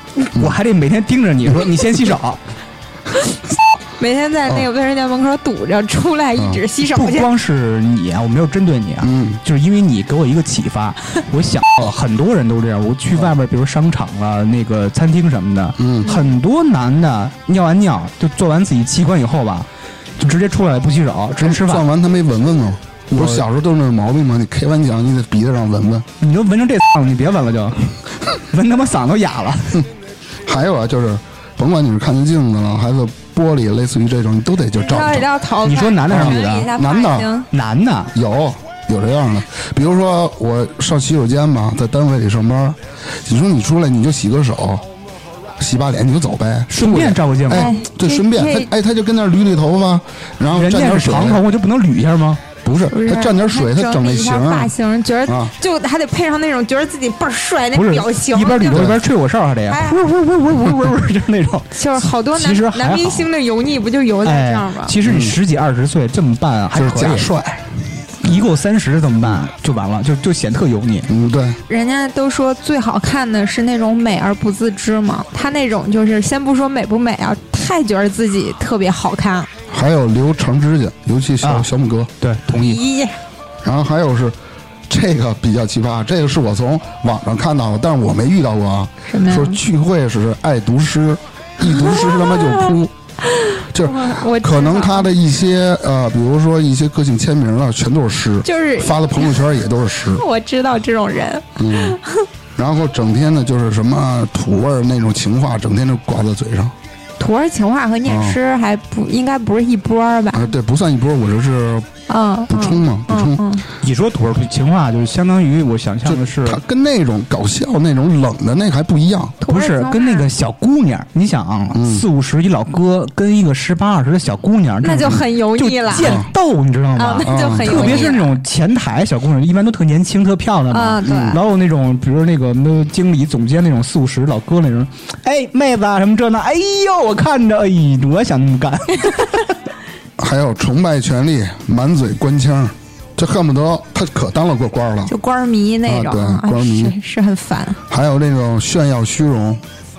嗯我还得每天盯着你 说你先洗手，每天在那个卫生间门口堵着，出来一直洗手不去。光是你啊，我没有针对你啊，嗯就是因为你给我一个启发，我想到很多人都这样，我去外面比如商场啊、那个餐厅什么的，嗯，很多男的尿完尿就做完自己器官以后吧，就直接出来不洗手，直接吃算饭，完他没闻闻吗？我我不是小时候都是那毛病吗？你开完奖，你得鼻子上闻闻。你都闻成这样了，你别闻了 就，闻他妈嗓子哑了。嗯还有啊，就是甭管你是看见镜子了，还是玻璃，类似于这种，你都得就到照哎一底照。要逃你说男的还是女的男的男的有有这样的，比如说我上洗手间吧，在单位里上班，你说你出来你就洗个手，洗把脸你就走呗，顺便照个镜子。哎，对，顺便这这他哎，他就跟那儿捋捋头发，然后人蘸家点是水，长头发，就不能捋一下吗？不是不是他蘸点水，他整整理那一型下儿，发型，觉得啊就还得配上那种觉得自己倍儿帅那不是，表情，一边捋就头一边吹口哨还得哎，呜呜呜呜呜呜，就是那种。就是好多其实男还男明好星的油腻不就油在哎这儿吗，？其实你十几二十岁这么办啊，还就是可假以。帅。一过三十怎么办？就完了，就就显特油腻。嗯，对，人家都说最好看的是那种美而不自知嘛，他那种就是先不说美不美啊，太觉得自己特别好看，还有留长指甲，尤其小、啊小拇哥。对，同意。咦，然后还有是，这个比较奇葩，这个是我从网上看到的，但是我没遇到过啊。什么呀说？聚会时爱读诗，一读诗他妈就 哭，就是我我知可能道他的一些呃，比如说一些个性签名啊，全都是诗，就是发的朋友圈也都是诗，我知道这种人， 嗯。然后整天呢就是什么土味儿那种情话，整天就挂在嘴上。啊土味情话和念诗还不应该不是一波儿吧？啊，对，不算一波，我这是嗯，补充嘛，补充嗯。。嗯你说土味情话，就是相当于我想象的是它，跟那种搞笑、那种冷的那个还不一样。土不味情是话跟那个小姑娘？你想啊嗯，四五十一老哥跟一个十八二十的小姑娘，那就这种很油就腻了见斗，你知道啊吗，？那就很油腻了特别是那种前台小姑娘，一般都特年轻、特漂亮嘛。嗯啊，对，老有那种，比如那个那个经理、总监那种四五十老哥那种，哎，妹子啊什么这那，哎呦，我看着，哎，我也想那 么干。还有崇拜权力、满嘴官腔，这恨不得他可当了个官儿了。就官儿迷那种，啊对官儿迷啊是是很烦。还有那种炫耀虚荣，